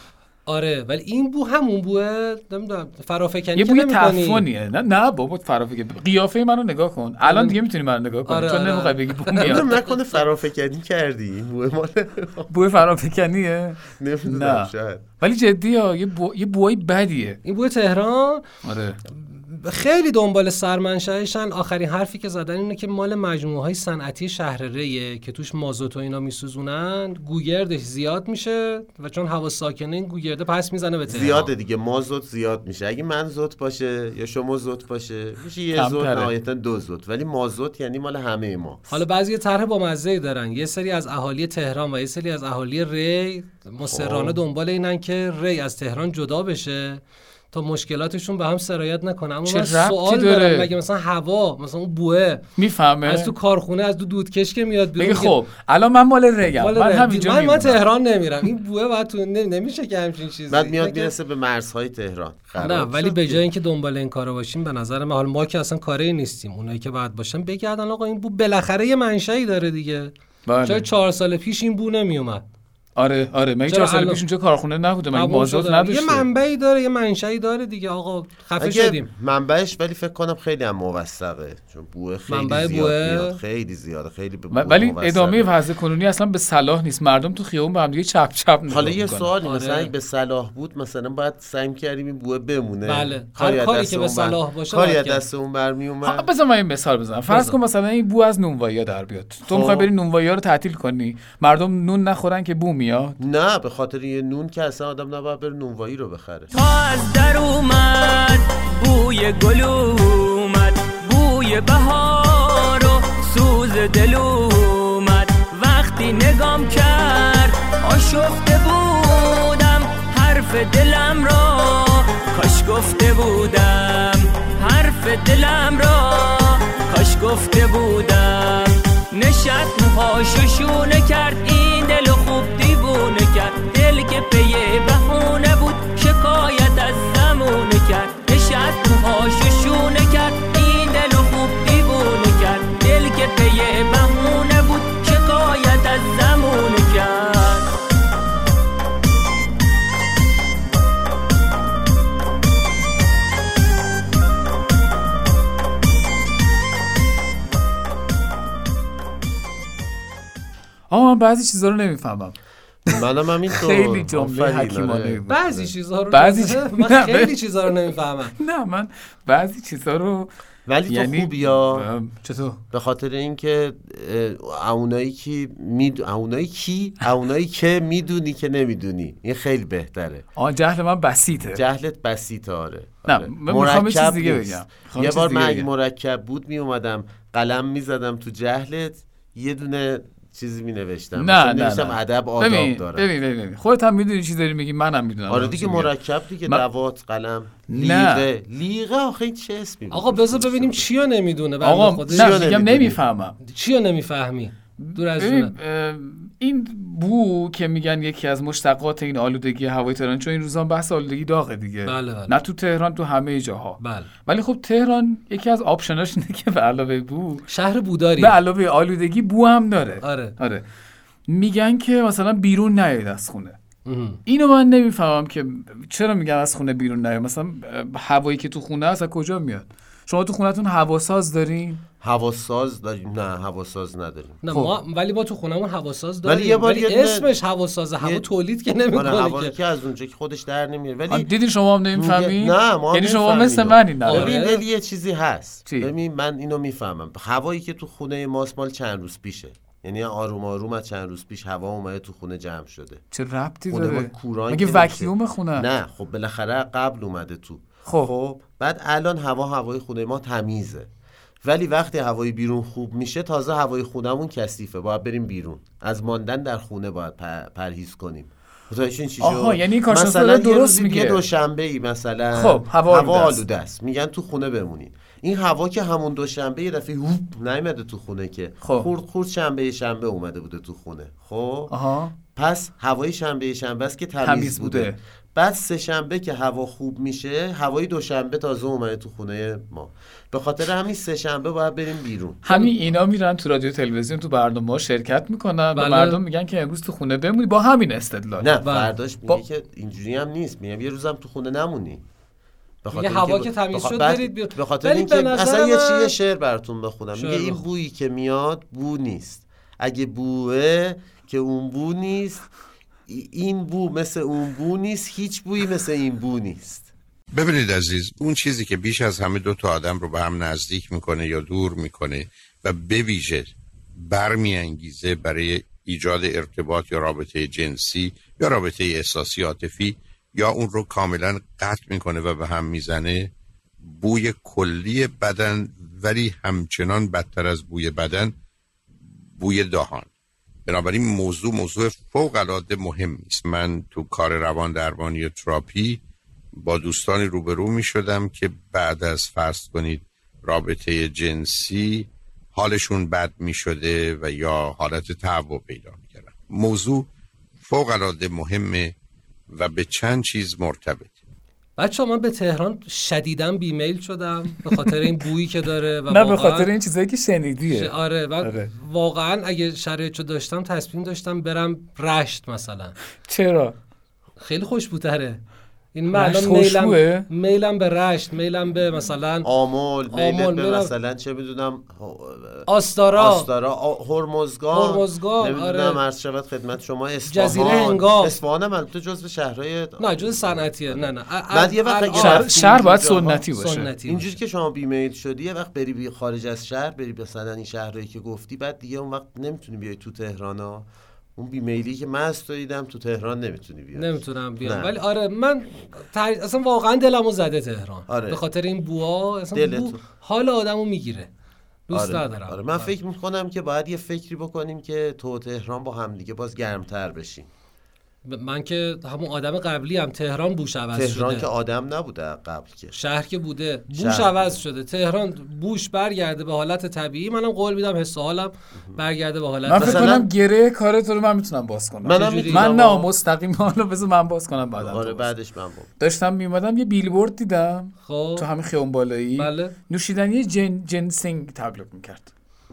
آره ولی این بو همون بوه نمیدونم فرافکنی یه که بوی نمی‌کنی. تعفنیه نه نه بابا فرافی قیافه منو نگاه کن الان دیگه میتونی منو نگاه کنی آره، چون آره. نمیخوای بگی بو نمی‌دونم میاد نکنه فرافکنی کردی این بوه مال خب، بوی فرافکنیه نمیدونم نه. شاید ولی جدی ها یه بو... یه بوهای بدیه این بوی تهران آره خیلی دنبال سرمنشهشن آخرین حرفی که زدن اینه که مال مجموعه های صنعتی شهر ریه که توش مازوت و اینا میسوزونن گوگردش زیاد میشه و چون هوا ساکنه این گوگرده پس میزنه به تهران زیاده دیگه ما زود زیاد میشه اگه من زود باشه یا شما زود باشه میشه یه زود کمتره. نهایتا دو زود ولی ما زود یعنی مال همه ما حالا بعضی یه طرح با مزه دارن یه سری از اهالی تهران و یه سری از اهالی ری مصرانه دنبال اینن که ری از تهران جدا بشه تا مشکلاتشون به هم سرایت نکنه اما چه من ربطی سوال داره؟ دارم مگه مثلا هوا مثلا اون بوه میفهمه از تو کارخونه از تو دودکش که میاد بیرون بگی که خب الان من مال ریم مال من ره. همینجا من, من میمونم تهران نمیرم این بوه باید تو نمی- نمیشه که همچین چیزی بعد میاد اینه که- میرسه به مرزهای تهران خراب نه ولی شد به دیگه. جای اینکه دنبال این کارا باشیم به نظر من حالا ما که اصلا کاری نیستیم اونایی که بعد باشن بگردن آقا این بو بالاخره یه منشأی داره دیگه بله. چرا چهار سال پیش این بو نمیومد آره آره مگه چرا چهار سال الان؟ پیش اونجا کارخونه نبوده مگه قبول مازاد شدن. یه نداشته منبعی داره یه منشأی داره دیگه آقا خفه اگه شدیم منبعش ولی فکر کنم خیلی هم موثقه چون بوه خیلی منبع زیاد بوه؟ میاد خیلی زیاده خیلی به و- بوه ولی موثقه. ادامه وضع کنونی اصلا به صلاح نیست مردم تو خیابون به هم دیگه چپ چپ نگاه حالا یه می‌کنن. سوالی مثلا آره. اگه به صلاح بود مثلا باید سعی کردیم این بوه بمونه بله. هر از کاری دست که به اون بر- صلاح باشه کاری باید از کرد. دست اون برمی آه، اومد بذار من یه مثال بزنم فرض بزن. کن مثلا این بو از نونوایی در بیاد تو میخوای خب. بری نونوایی رو تعطیل کنی مردم نون نخورن که بو میاد نه به خاطر یه نون که اصلا آدم نباید بره نونوایی رو بخره تا از در اومد بوی گل اومد بوی بهار و سوز دل اومد وقتی نگام کرد آشفته بودم حرف دلم را کاش گفته بودم حرف دلم را کاش گفته بودم نشست موهاشو شونه کرد این دل خوب دیوونه کرد دل که پی بهونه بود شکایت از زمونه کرد نشست موهاشو شونه کرد این دل خوب دیوونه کرد دل که پی بهونه بود شکایت از زمونه کرد بعضی چیزا رو نمیفهمم منم همین تو خیلی جمله خب، آفرین، آره. حکیمانه بود. بعضی چیزها رو بله. بعضی بعضی چیز- من نه، بله. خیلی ببین. چیزها رو نمیفهمم نه من بعضی چیزا رو ولی تو یعنی خوبی یا ام، چطور به خاطر اینکه اه، اونایی کی می اونایی کی اونایی که میدونی که نمیدونی این خیلی بهتره آن جهل من بسیطه جهلت بسیط آره نه، آره. من می‌خوام یه چیز مرکب دیگه نیست. بگم. می‌خوام یه یه چیز بار من دیگه اگه بگم. مرکب بود می اومدم قلم می زدم تو جهلت یه دونه چیزی می نوشتم نه نه نه. ادب آداب ببین دارم ببین ببین ببین. خودت هم میدونی چی داری میگی منم میدونم آره دیگه مرکب دیگه من- دوات قلم نه. لیغه لیغه آخه این چه اسمی بود؟ آقا بذار ببینیم چیا نمیدونه بله، بنده آقا خدا. نه چیا میگم نمی‌دونی؟ نمیفهمم چیا نمیفهمی دور از جونه ببین اه، این بو که میگن یکی از مشتقات این آلودگی هوای تهران چون این روزان بحث آلودگی داغه دیگه بله، بله. نه تو تهران تو همه جاها بله ولی خب تهران یکی از آپشناش اینه که به علاوه بو شهر بوداری به علاوه آلودگی بو هم داره آره. آره میگن که مثلا بیرون نیاید از خونه ام. اینو من نمیفهمم که چرا میگن از خونه بیرون نیاید مثلا اه، هوایی که تو خونه هست از کجا میاد شما تو خونهتون هواساز دارین هواساز داریم نه هواساز نداریم نه خب. ما ولی ما تو خونمون هواساز ولی داریم ولی, یه بار یه دونه- اسمش هواساز هوا یه- تولید که آره هوا نمیکنه که که از اونجا که خودش در نمیاره آه، ولی دیدی شما هم نمیفهمین نه، ما هم یعنی شما نمی‌فهمیم. مثل من این آره. نداره ببین ولی یه چیزی هست چی؟ ببین من اینو میفهمم هوایی که تو خونه ماست مال چند روز پیشه یعنی آروم آروم از چند روز پیش هوا اومده تو خونه جمع شده چه ربطی خونه ما داره کوران مگه که نمیشه. وکیوم خونه نه خب بالاخره قبل اومده تو خب. بعد الان هوا هوای خونه ما تمیزه ولی وقتی هوای بیرون خوب میشه تازه هوای خونهمون کثیفه باید بریم بیرون از ماندن در خونه باید پر- پرهیز کنیم خدا ایشون چی آها، شد؟ یعنی این کارشناس مثلا داره یه درست روزی دیگه میگه. دوشنبه ای مثلا خب، هوا آلوده است. آلوده است میگن تو خونه بمونین این هوا که همون دوشنبه یه دفعه هوب نیومده تو خونه که خب. خورد خورد شنبه شنبه اومده بوده تو خونه خب آها پس هوای شنبه شنبه است که تمیز, تمیز بوده. بوده. بعد سه شنبه که هوا خوب میشه هوای دوشنبه تازه اومده تو خونه ما به خاطر همین سه شنبه باید بریم بیرون همین اینا میرن تو رادیو تلویزیون تو برنامه ها شرکت میکنن بله. و مردم میگن که امروز تو خونه بمونی با همین استدلال نه بله. فرداش میگه با- که اینجوری هم نیست میگم یه روزم تو خونه نمونی به میگه هوا اینکه- که تمیز بخ- شد بعد- برید بیرون. به خاطر ولی اینکه به نظر اصلا یه من- چیه شعر براتون بخونم میگه شعر این بخون. بویی که میاد بو نیست اگه بوه که اون بو نیست ای- این بو مثل اون بو نیست هیچ بویی مثل این بو نیست ببینید عزیز اون چیزی که بیش از همه دو تا آدم رو به هم نزدیک میکنه یا دور میکنه و به ویژه برمیانگیزه برای ایجاد ارتباط یا رابطه جنسی یا رابطه احساسی عاطفی یا اون رو کاملا قطع میکنه و به هم میزنه بوی کلی بدن ولی همچنان بدتر از بوی بدن بوی دهان بنابراین موضوع موضوع فوق العاده مهمی است من تو کار روان درمانی و تراپی با دوستانی روبرو می شدم که بعد از فرض کنید رابطه جنسی حالشون بد می شده و یا حالت تعو پیدا می کردن موضوع فوق العاده مهمه و به چند چیز مرتبط بچه من به تهران شدیداً بیمیل شدم به خاطر این بویی که داره و نه واقعاً- به خاطر این چیزایی که شنیدیه آره و آره. واقعا اگه شرایط رو داشتم تصمیم داشتم برم رشت مثلا چرا خیلی خوشبوتره این من رشت الان میلم خوشبوه؟ میلم به رشت میلم به مثلا آمول میلت آمل، به میلم. مثلا چه میدونم آستارا آستارا آ- هرمزگان هرمزگان، نمیدونم آره. عرض شود خدمت شما اصفهان جزیره هنگام. اصفهان هم البته جزو شهرهای نه جز صنعتیه نه نه ا- بعد یه وقت الان اگه شهر, رفتی شهر باید اونجاها، سنتی باشه سنتی اینجوری باشه. که شما بیمیل شدی یه وقت بری بی خارج از شهر بری مثلا این شهرهایی که گفتی بعد دیگه اون وقت نمیتونی بیای تو تهران ها اون بیمیلی که من از تو دیدم تو تهران نمیتونی بیای نمیتونم بیام نه. ولی آره من تر- اصلا واقعا دلمو زده تهران آره. به خاطر این بوها اصلا دلتو. بو حال آدمو میگیره دوست آره. ندارم آره من فکر میکنم که باید یه فکری بکنیم که تو و تهران با همدیگه باز گرمتر بشیم ب- من که همون آدم قبلی هم تهران بوش عوض تهران شده که آدم نبوده قبل که شهر که بوده بوش شهر عوض شده تهران بوش برگرده به حالت طبیعی منم قول میدم حس و حالم برگرده به حالت من فکر مثلا- کنم گره کار تو رو من میتونم باز کنم منم چجوری؟ میتونم، من نه آقا. مستقیم حالا بذار من باز کنم بعدا تو آره باز. بعدش من با داشتم میومدم یه بیلبورد دیدم خب. تو همین خیابون بالایی بله. نوشیدنی جن جنسینگ تبلیغ میکرد